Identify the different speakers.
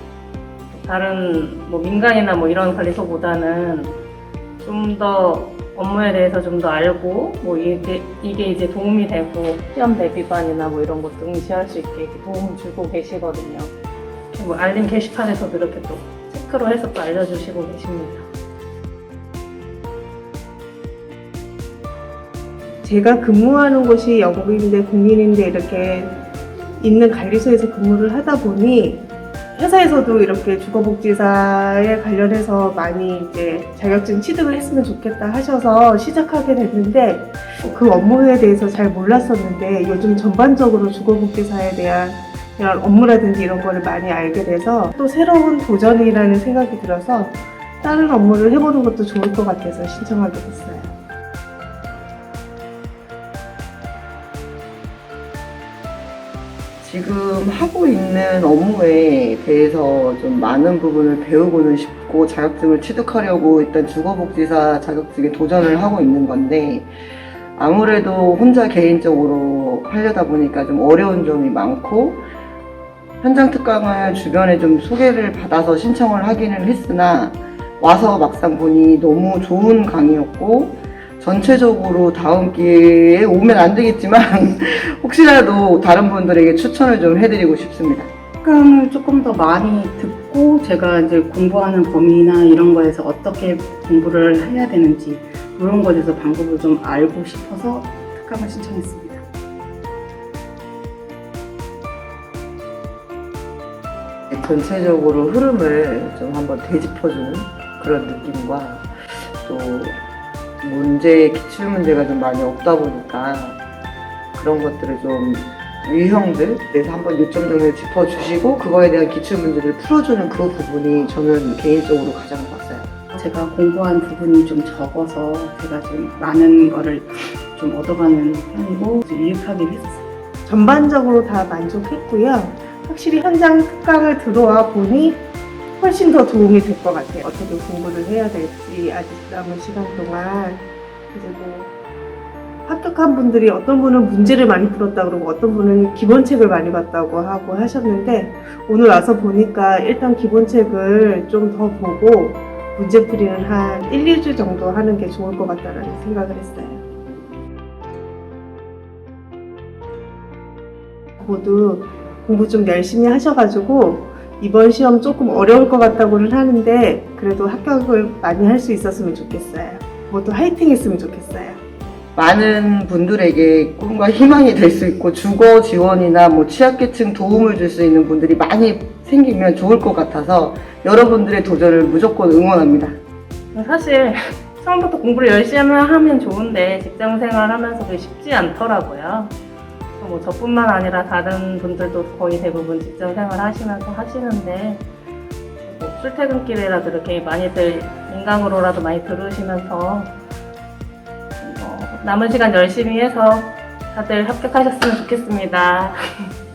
Speaker 1: 다른 뭐 민간이나 뭐 이런 관리소보다는 좀 더 업무에 대해서 좀 더 알고 뭐 이게, 이게 이제 도움이 되고 시험 대비반이나 뭐 이런 것도 응시할 수 있게 도움을 주고 계시거든요. 뭐 알림 게시판에서도 이렇게 또 체크로 해서 또 알려주시고 계십니다.
Speaker 2: 제가 근무하는 곳이 영국인데 국민인데 이렇게 있는 관리소에서 근무를 하다 보니 회사에서도 이렇게 주거복지사에 관련해서 많이 이제 자격증 취득을 했으면 좋겠다 하셔서 시작하게 됐는데 그 업무에 대해서 잘 몰랐었는데 요즘 전반적으로 주거복지사에 대한 이런 업무라든지 이런 거를 많이 알게 돼서 또 새로운 도전이라는 생각이 들어서 다른 업무를 해보는 것도 좋을 것 같아서 신청하게 됐어요.
Speaker 3: 지금 하고 있는 업무에 대해서 좀 많은 부분을 배우고는 싶고 자격증을 취득하려고 일단 주거복지사 자격증에 도전을 하고 있는 건데 아무래도 혼자 개인적으로 하려다 보니까 좀 어려운 점이 많고 현장 특강을 주변에 좀 소개를 받아서 신청을 하기는 했으나 와서 막상 보니 너무 좋은 강의였고 전체적으로 다음 기회에 오면 안 되겠지만 혹시라도 다른 분들에게 추천을 좀 해드리고 싶습니다.
Speaker 4: 특강을 조금 더 많이 듣고 제가 이제 공부하는 범위나 이런 거에서 어떻게 공부를 해야 되는지 그런 대해서 방법을 좀 알고 싶어서 특강을 신청했습니다.
Speaker 3: 전체적으로 흐름을 좀 한번 되짚어주는 그런 느낌과 또 문제, 기출 문제가 좀 많이 없다 보니까 그런 것들을 좀 유형들 내서 한번 요점 정도 짚어주시고 그거에 대한 기출 문제를 풀어주는 그 부분이 저는 개인적으로 가장 좋았어요.
Speaker 4: 제가 공부한 부분이 좀 적어서 제가 지금 많은 거를 좀 얻어가는 편이고 좀 유익하게 했어요.
Speaker 2: 전반적으로 다 만족했고요. 확실히 현장 특강을 들어와 보니 훨씬 더 도움이 될 것 같아요. 어떻게 공부를 해야 될지 아직 남은 시간 동안 그리고 합격한 분들이 어떤 분은 문제를 많이 풀었다 그러고 어떤 분은 기본책을 많이 봤다고 하고 하셨는데 오늘 와서 보니까 일단 기본책을 좀 더 보고 문제풀이는 한 1, 2주 정도 하는 게 좋을 것 같다는 생각을 했어요. 모두 공부 좀 열심히 하셔가지고 이번 시험 조금 어려울 것 같다고는 하는데 그래도 합격을 많이 할 수 있었으면 좋겠어요. 모두 화이팅 했으면 좋겠어요.
Speaker 3: 많은 분들에게 꿈과 희망이 될 수 있고 주거 지원이나 뭐 취약계층 도움을 줄 수 있는 분들이 많이 생기면 좋을 것 같아서 여러분들의 도전을 무조건 응원합니다.
Speaker 1: 사실 처음부터 공부를 열심히 하면 좋은데 직장 생활하면서 그게 쉽지 않더라고요. 뭐 저뿐만 아니라 다른 분들도 거의 대부분 직장 생활 하시면서 하시는데 뭐 출퇴근길이라도 이렇게 많이들 인강으로라도 많이 들으시면서 어, 남은 시간 열심히 해서 다들 합격하셨으면 좋겠습니다.